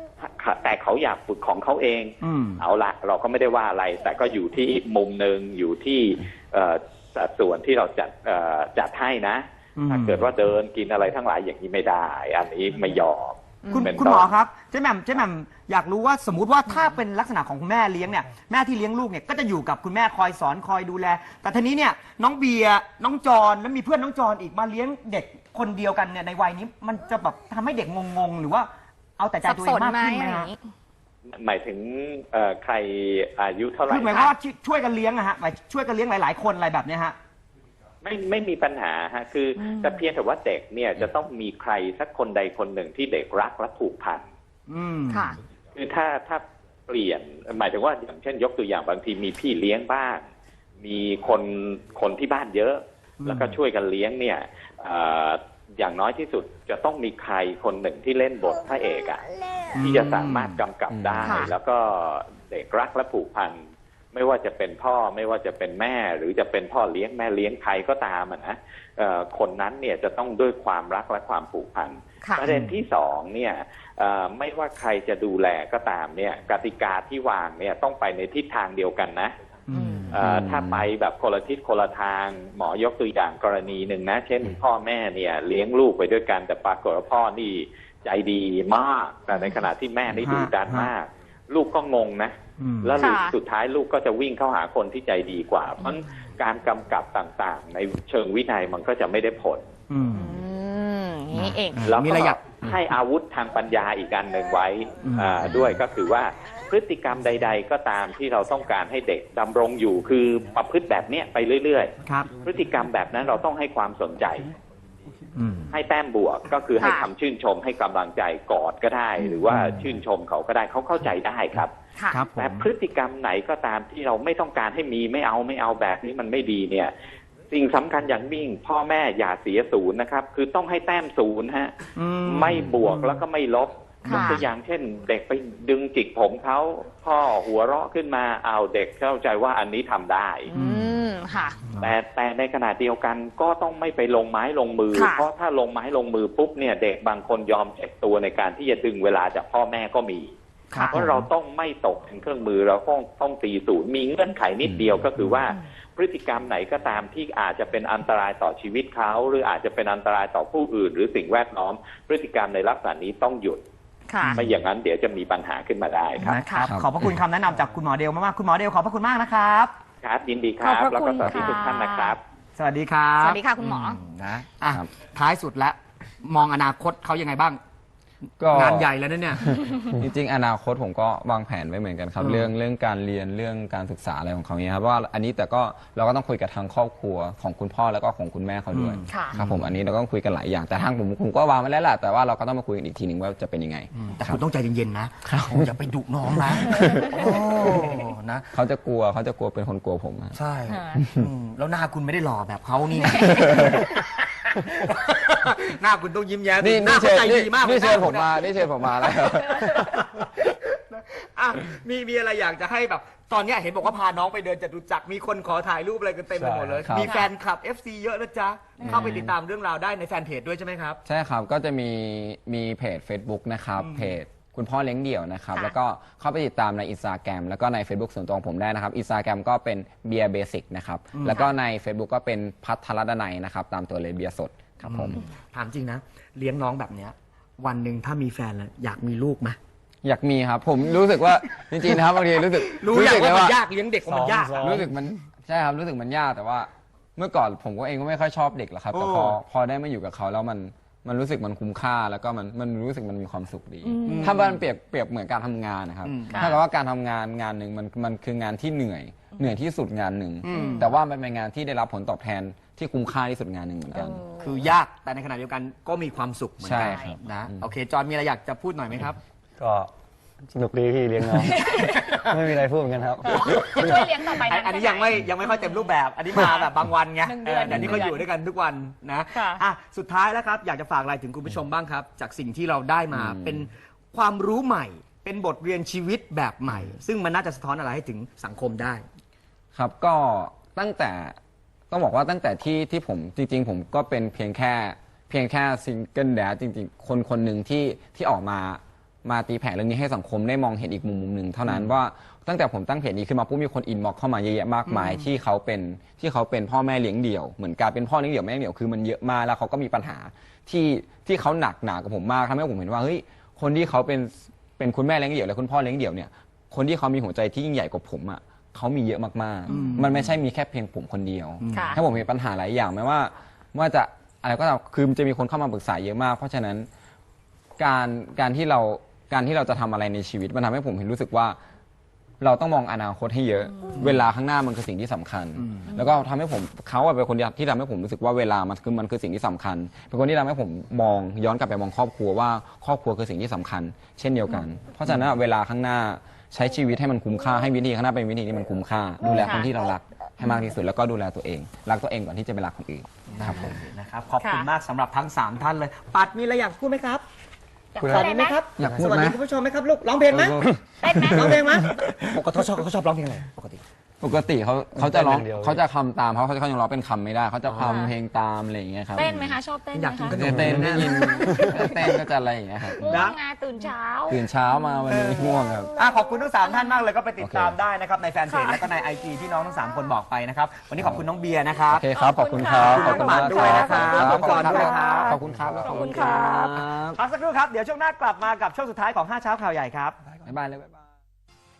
แต่เขาอยากฝึกของเขาเองอืมเอาละเราก็ไม่ได้ว่าอะไร แต่ก็อยู่ที่มุมหนึ่งอยู่ที่เอ่อสัดส่วนที่เราจัดเอ่อจัดให้นะอืมถ้าเกิดว่าเดินกินอะไรทั้งหลายอย่างนี้ไม่ได้ อันนี้ไม่ยอม คุณเป็นคุณต้นหมอครับเจ๊แหม่มเจ๊แหม่มอยากรู้ว่าสมมติว่าถ้าเป็นลักษณะของคุณแม่เลี้ยงเนี่ยแม่ที่เลี้ยงลูกเนี่ยก็จะอยู่กับคุณแม่คอยสอนคอยดูแล แต่ทีนี้เนี่ยน้องเบียร์น้องจอนแล้วมีเพื่อนน้องจอนอีกมาเลี้ยงเด็กคนเดียวกันเนี่ยในวัยนี้มันจะแบบทำให้เด็กงงๆ หรือว่าเอาแต่ใจสับตัวสเองนมากไหมขึ้นไหมอะไรอฮะย่างนี้ หมายถึงเอ่อใครอายุเท่าไหร่คือหมายความว่าช่วยกันเลี้ยงอะฮะหมายช่วยกันเลี้ยงหลายๆ คนอะไรแบบเนี้ยฮะ ไม่ไม่มีปัญหาฮะคืออแต่เพียงแต่ว่าเด็กเนี่ยจะต้องมีใครสักคนใดคนหนึ่งที่เด็กรักและผูกพัน อืม ค่ะ คือถ้าถ้าเปลี่ยนหมายถึงว่าอย่างเช่น ยกตัวอย่างบางทีมีพี่เลี้ยงบ้างมีคนคนที่บ้านเยอะ อืม แล้วก็ช่วยกันเลี้ยงเนี่ยเอ่ออย่างน้อยที่สุดจะต้องมีใครคนหนึ่งที่เล่นบทพระเอกอะที่จะสามารถกำกับได้ ค่ะ แล้วก็เด็กรักและผูกพัน ไม่ว่าจะเป็นพ่อไม่ว่าจะเป็นแม่ หรือจะเป็นพ่อเลี้ยงแม่เลี้ยงใครก็ตามอะนะเอ่อคนนั้นเนี่ยจะต้องด้วยความรักและความผูกพันค่ะประเด็นที่สองเนี่ยเอ่อไม่ว่าใครจะดูแลก็ตามเนี่ยกติกาที่วางเนี่ยต้องไปในทิศทางเดียวกันนะอืมเอ่อถ้าไปแบบคนละทิศคนละทางหมอยกตัวอย่างกรณีหนึ่งนะ เช่น พ่อแม่เนี่ยเลี้ยงลูกไปด้วยกันแต่ปรากฏว่าพ่อนี่ใจดีมาก แต่ในขณะที่แม่นี่ดุดันมาก ลูกก็งงนะอืม แล้วลูกค่ะสุดท้ายลูกก็จะวิ่งเข้าหาคนที่ใจดีกว่า เพราะฉะนั้นการกำกับต่างๆ ในเชิงวินัยมันก็จะไม่ได้ผลอืมอืมนี่เองแล้วมีอะไรก็อยากให้อาวุธทางปัญญาอีกอันหนึ่งไว้อืมอ่าด้วยก็คือว่าพฤติกรรมใด ๆ ก็ตามที่เราต้องการให้เด็กดำรงอยู่คือประพฤติแบบเนี้ยไปเรื่อยครับๆพฤติกรรมแบบนั้นเราต้องให้ความสนใจอืมให้แต้มบวกก็คือให้ค่ะคำชื่นชมให้กำลังใจกอดก็ได้ หรือว่าชื่นชมเขาก็ได้เขาเข้าใจได้ครับ ค่ะครับผแต่มพฤติกรรมไหนก็ตามที่เราไม่ต้องการให้มีไม่เอาไม่เอาแบบนี้มันไม่ดีเนี่ย สิ่งสำคัญอย่างยิ่งพ่อแม่อย่าเสียศูนย์นะครับ คือต้องให้แต้มศูนย์ฮะอืไม่บวกแล้วก็ไม่ลบยค่ะกตัวอย่างเช่น เด็กไปดึงจิกผมเขาพ่อหัวเราะขึ้นมาเอาเด็กเข้าใจว่าอันนี้ทำได้อืมค่ะ แต่แต่ในขณะเดียวกันก็ต้องไม่ไปลงไม้ลงมือค่ะเพราะถ้าลงไม้ลงมือปุ๊บเนี่ย เด็กบางคนยอมเจ็บตัวในการที่จะดึงเวลาจากพ่อแม่ก็มีครับ เพราะเราต้องไม่ตกถึงเครื่องมือเราต้องต้องตีศูนย์มีเงื่อนไขนิดเดียวก็คือว่าพฤติกรรมไหนก็ตามที่อาจจะเป็นอันตรายต่อชีวิตเขาหรืออาจจะเป็นอันตรายต่อผู้อื่น หรือสิ่งแวดล้อม พฤติกรรมในลักษณะนี้ต้องหยุดค่ะไม่อย่างนั้นเดี๋ยวจะมีปัญหาขึ้นมาได้ครับนะครับครับขอบพระคุณคำแนะนำจากคุณหมอเดลมากๆคุณหมอเดลขอบพระคุณมากนะครับครับยินดีครับขอบพระแล้วก็คุณสวัสดีค่ะทุกท่านนะครับ สวัสดีครับสวัสดีค่ะคุณหมออืนะอะครับท้ายสุดแล้วมองอนาคตเขายังไงบ้าง ก็งานใหญ่แล้วนะเนี่ย จริงๆ อนาคตผมก็วางแผนไว้เหมือนกันครับอืมเรื่องเรื่องการเรียนเรื่องการศึกษาอะไรของเขาเนี่ยครับว่าอันนี้แต่ก็เราก็ต้องคุยกับทางครอบครัวของคุณพ่อแล้วก็ของคุณแม่เขาด้วยค่ะ ครับผมอันนี้เราก็ต้องคุยกันหลายอย่างแต่ทางผมผมก็วางไว้แล้วแหละแต่ว่าเราก็ต้องมาคุยกันอีกทีหนึ่งว่าจะเป็นยังไงแต่ครัคุบณต้องใจเย็นๆนะอย่าไปดุน้องนะโอ้นะ เขาจะกลัวเขาจะกลัวเป็นคนกลัวผมอะ ใช่ค่ะ อืมแล้วหน้าคุณไม่ได้หล่อแบบเขานี่ไง หน้าคุณต้องยิ้มแย้มนี่หน้านี่เขาเชิญใจนี่ดีมากนี่ลยะเชิญผมมานี่เชิญผมมาแล้ว อะมีมีอะไรอยากจะให้แบบ ตอนเนี้ยเห็นบอกว่าพาน้องไปเดินจตุจักรมีคนขอถ่ายรูปอะไรกันเต็มไปหมดเลย ใช่ครับ มีแฟนคลับ FC เยอะนะจ๊ะ เข้าไปติดตามเรื่องราวได้ในแฟนเพจด้วยใช่ไหมครับ ใช่ครับ ก็จะมีมีเพจ Facebook นะครับอืมเพจ คุณพ่อเลี้ยงเดี่ยวนะครับ ค่ะแล้วก็เข้าไปติดตามในอินสตาแกรมแล้วก็ใน Facebook ส่วนตัวของผมได้นะครับอินสตาแกรมก็เป็นเบียร์เบสิกนะครับ แล้วก็ใน Facebook ก็เป็นพัทรดนัยนะครับ ตามตัวเลยเบียร์สดครับผม ถามจริงนะ เลี้ยงน้องแบบเนี้ย วันหนึ่งถ้ามีแฟนแล้วอยากมีลูกไหมอยากมีครับ ผมรู้สึกว่าจริงๆนะครับบางทีรู้สึกรู้อย่างสึกว่าเลยมันยากเลี้ยงเด็กว่ามันยากสองรู้สึกมันใช่ครับรู้สึกมันยากแต่ว่า เมื่อก่อนผมก็เองก็ไม่ค่อยชอบเด็กหรอกครับแต่พอโอ้ พอได้มาอยู่กับเขาแล้วมัน มันรู้สึกมันคุ้มค่าแล้วก็มันมันรู้สึกมันมีความสุขดี ถ้ามันเปรียบเปรียบเหมือนการทำงานนะครับอืมถ้ากับว่าการทำงานงานหนึ่งมันมันคืองานที่เหนื่อยเหนื่อยที่สุดงานหนึ่งอืมแต่ว่ามันเป็นงานที่ได้รับผลตอบแทนที่คุ้มค่าที่สุดงานหนึ่งเหมือนกัน คือยากแต่ในขณะเดียวกันก็มีความสุขเหมือนใช่กันครับ นะอืมโอเค จอห์นมีอะไรอยากจะพูดหน่อยไหมครับ ก็ สนุกดีพี่เลี้ยงน้อง ไม่มีอะไรพูดเหมือนกันครับ ช่วยเลี้ยงต่อไปอันนะ อันนี้ยังไม่ยังไม่ค่อยเต็มรูปแบบ อันนี้มาแบบบางวันไงหนึ่งเดือนแต่นี่เขาอยู่ด้วยกันทุกวันนะค่ะอะสุดท้ายแล้วครับ อยากจะฝากอะไรถึงคุณผู้ชมบ้างครับ จากสิ่งที่เราได้มาอืม เป็นความรู้ใหม่ เป็นบทเรียนชีวิตแบบใหม่ ซึ่งมันน่าจะสะท้อนอะไรให้ถึงสังคมได้ ครับก็ตั้งแต่ต้องบอกว่าตั้งแต่ที่ที่ผมจริง ๆ ผมก็เป็นเพียงแค่เพียงแค่ซิงเกิลแดดจริง ๆ คนคนหนึ่งที่ที่ออกมา มาตีแผ่เรื่องนี้ให้สังคมได้มองเห็นอีกมุมมุมหนึ่งเท่านั้นว่าตั้งแต่ผมตั้งเพจนี้ขึ้นมาปุ๊บมีคนอินบ็อกเข้ามาเยอะแยะมากมายที่เขาเป็นที่เขาเป็นพ่อแม่เลี้ยงเดี่ยวเหมือนการเป็นพ่อเลี้ยงเดี่ยวแม่เลี้ยงเดี่ยวคือมันเยอะมากแล้วเขาก็มีปัญหาที่ที่เขาหนักหนากับผมมากทำให้ผมเห็นว่าเฮ้ยคนที่เขาเป็นเป็นคุณแม่เลี้ยงเดี่ยวและคุณพ่อเลี้ยงเดี่ยวเนี่ยคนที่เขามีหัวใจที่ยิ่งใหญ่กว่าผมอะเขามีเยอะมากๆ มันไม่ใช่มีแค่เพียงผมคนเดียวค่ะให้ผมเห็นปัญหาหลายอย่างไม่ว่า ว่าจะอะไรก็ตามคือจะมีคนเข้ามาปรึกษาเยอะมาก เพราะฉะนั้นการการที่เรา การที่เราจะทำอะไรในชีวิต มันทำให้ผมเห็นรู้สึกว่า เราต้องมองอนาคตให้เยอะ เวลาข้างหน้ามันคือสิ่งที่สำคัญ แล้วก็ทำให้ผมเขาอะเป็นคนที่ทำให้ผมรู้สึกว่าเวลามันคือมันคือสิ่งที่สำคัญ เป็นคนที่ทำให้ผมมองย้อนกลับไปมองครอบครัวว่าครอบครัวคือสิ่งที่สำคัญ เช่นเดียวกัน เพราะฉะนั้นอะเวลาข้างหน้าใช้ชีวิตให้มันคุ้มค่าให้วิธีข้างหน้าเป็นวิธีที่มันคุ้มค่า ดูแลคนที่เรารักให้มากที่สุดแล้วก็ดูแลตัวเอง รักตัวเองก่อนที่จะไปรักคนอื่นครับผม นะครับขอบคุณค่ะ มากสำหรับทั้ง 3 ท่านเลย ปัดมีอะไรอยากพูดไหมครับ อยากพูดพูดอะไรอะไรไหไหมมครับอยากพูดสวัสไหมดีคุณผู้ชมไหมครับลูกร้องเพลงไหมเต้นไหมร้องเพลงไหมปกติเขาชอบเขาชอบร้องเพลงอะไรปกติ ปกติเขาเขาจะร้องเต้นอย่างเดียว เขาจะคำตามเขาเขายังร้องเป็นคำไม่ได้ เขาจะคำเพลงตามอะไรอย่างเงี้ยครับเต้นไหมคะชอบเต้นไหอยากมกินคะขนเต้นเต้นได้ยินเต้นก็จะอะไรอย่างเงี้ยครับง่วนะงงาตื่นเช้า ตื่นเช้ามาวันนี้ง่วงครับ อะขอบคุณทั้งสามท่านมากเลยก็ไปติดตามโอเคได้นะครับ ในแฟนเพจค่ะแล้วก็ในไอจีที่น้องทั้งสามคนบอกไปนะครับ วันนี้ขอบคุณน้องเบียร์นะครับโอเคครับ ขอบคุณครับขอบคุณมากด้วยนะครับขอบคุณขอบคุณด้วยครับ ขอบคุณครับแล้วขอบคุณครับ พักสักครู่ครับ เดี๋ยวช่วงหน้ากลับมากับช่วงสุดท้ายของ5เช้าข่าวใหญ่ครับ บ๊ายบายเลยบ๊ายบาย